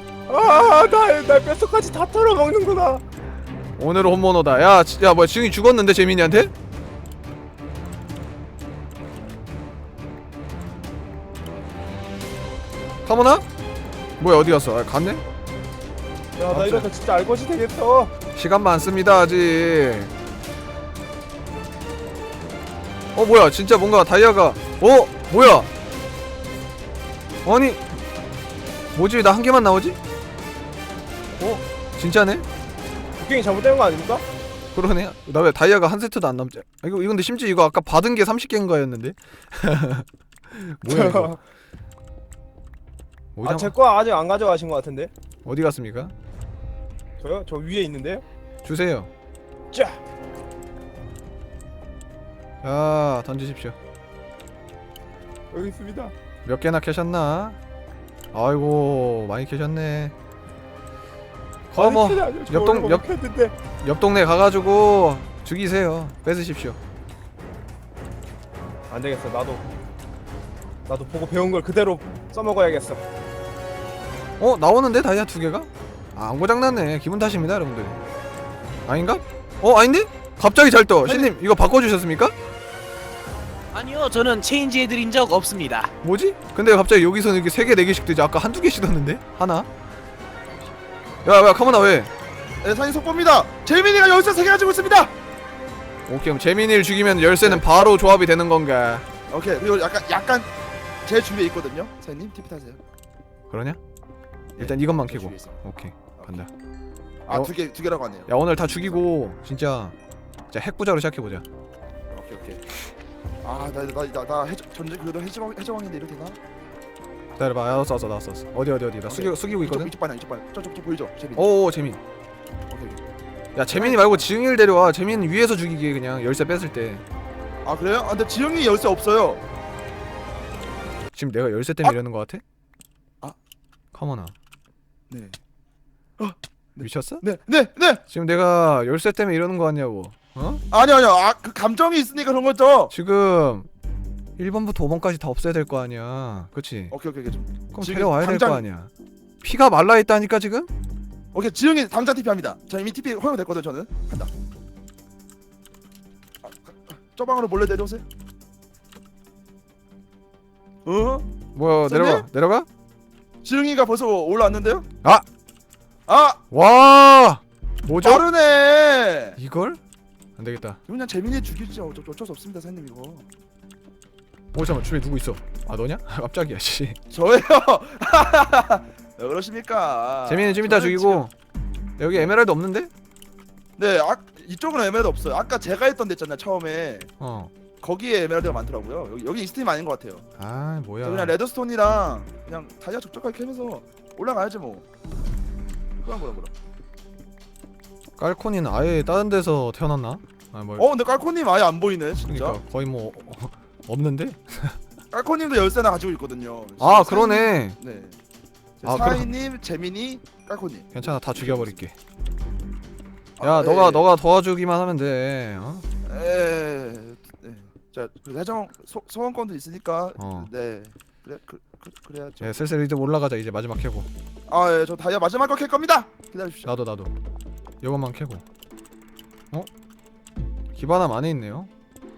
나, 나 뼛속까지 다 털어 먹는구나. 오늘은 홈모노다. 야, 지- 야, 뭐야, 지웅이 죽었는데 재민이한테? 카모나? 뭐야, 어디 갔어? 아, 갔네? 야, 나 이러다 진짜 알것이 되겠어. 시간 많습니다, 아직. 어, 뭐야, 진짜 뭔가 다이아가, 어, 뭐야? 아니, 뭐지? 나 한 개만 나오지? 어, 진짜네? 국경이 잘못된 거 아닙니까? 그러네. 나 왜 다이아가 한 세트도 안 남지? 아, 이거 이거 근데 심지어 이거 아까 받은 게 30개인가였는데. 뭐야 이거? 아, 제 거 아직 안 가져가신 것 같은데. 어디 갔습니까? 저요? 저 위에 있는데요. 주세요. 자, 자, 던지십시오. 여기 있습니다. 몇 개나 캐셨나? 아이고, 많이 캐셨네. 어, 뭐옆 동- 옆- 했는데. 옆 동네 가가지고 죽이세요. 뺏으십시오. 안 되겠어. 나도 나도 보고 배운 걸 그대로 써먹어야겠어. 어, 나오는데 다이아 두 개가? 아, 안 고장났네. 기분 탓입니다, 여러분들. 아닌가? 어, 아닌데? 갑자기 잘 떠. 신님, 이거 바꿔주셨습니까? 아니요 저는 체인지 해드린 적 없습니다 뭐지? 근데 갑자기 여기서는 이렇게 세 개, 네 개씩 뜨지. 아까 한두 개씩 떴는데? 하나? 야, 야, 카모나 왜? 네 사장님 속보입니다 재민이가 열쇠 세개 가지고 있습니다 오케이, 그럼 재민이를 죽이면 열쇠는 바로 조합이 되는 건가? 오케이 그리고 약간 약간 제 주위에 있거든요 사장님 TP 타세요 그러냐? 일단 이것만 제 캐고. 주위에 있어. 오케이, 간다. 아두 개 두 개라고 하네요 야, 오늘 다 죽이고 진짜 진짜 핵부자로 시작해 보자. 오케이 오케이 아나나나나 해적 전쟁 그래도 해적 해적왕인데 이렇게 되나? 기다려봐, 나왔어, 왔어, 나왔어. 왔어. 어디, 어디, 어디? 나 숙이, 숙이고 이쪽 있거든. 이쪽 방향 이쪽 방향 저쪽 저 보이죠 재민 오, 재민. 오케이 야, 재민이 말고 지응이를 데려와. 재민 위에서 죽이게 그냥 열쇠 뺐을 때. 아 그래요? 아 근데 지영이 열쇠 없어요 지금 내가 열쇠 때문에 아! 이러는 거 같아? 아. 카모나. 네 미쳤어? 네, 네, 네. 지금 내가 열쇠 때문에 이러는 거 같냐고. 어? 아니 아니요. 아, 그 감정이 있으니까 그런 거죠. 지금 1번부터 5번까지 다 없애야 될 거 아니야. 그치? 오케이, 오케이, 오케이. 좀. 그럼 지금 데려와야 될 당장- 거 아니야. 피가 말라 있다니까 지금? 오케이, 지영이 당장 TP 합니다. 저 이미 TP 허용됐거든 저는. 간다. 아, 아, 저 방으로 몰래 내려오세요. 어? 뭐야 선생님? 내려가 내려가? 지영이가 벌써 올라왔는데요? 아! 아, 와! 뭐죠? 빠르네. 이걸? 안 되겠다. 그냥 재민이 죽이죠. 어쩔, 어쩔 수 없습니다, 사장님 이거. 오 잠깐 주변에 누구 있어? 아 너냐? 깜짝이야 씨. 저예요. 왜 그러십니까? 재민이 좀 이따 저는 죽이고 여기 에메랄드 없는데? 지금- 네, 아, 이쪽은 에메랄드 없어요. 아까 제가 했던 데 있잖아요, 처음에. 어. 거기에 에메랄드가 많더라고요. 여기 여기 이스팀 아닌 것 같아요. 아저 뭐야? 그냥 레드스톤이랑 그냥 다이아 적적하게 캐면서 올라가야지 뭐. 그럼 그럼 그럼. 깔코니는 아예 다른 데서 태어났나? 아 뭐. 어, 근데 깔코님 아예 안 보이네, 진짜. 그러니까 거의 뭐 어, 없는데? 깔코님도 열쇠나 가지고 있거든요. 아 사인- 그러네. 네. 아, 사인님, 재민이, 깔코님. 괜찮아 다 죽여버릴게. 아, 야 예, 너가 예. 너가 도와주기만 하면 돼. 어? 에, 네. 자, 그 해정 소, 소원권도 있으니까. 어. 네. 그래, 그, 그 그래야죠. 예, 슬슬 이제 올라가자 이제 마지막 캐고. 아, 예, 저 다이아 마지막 거 캘 겁니다. 기다려 주십시오. 나도 나도. 이것만 캐고. 어? 기반함 안에 있네요.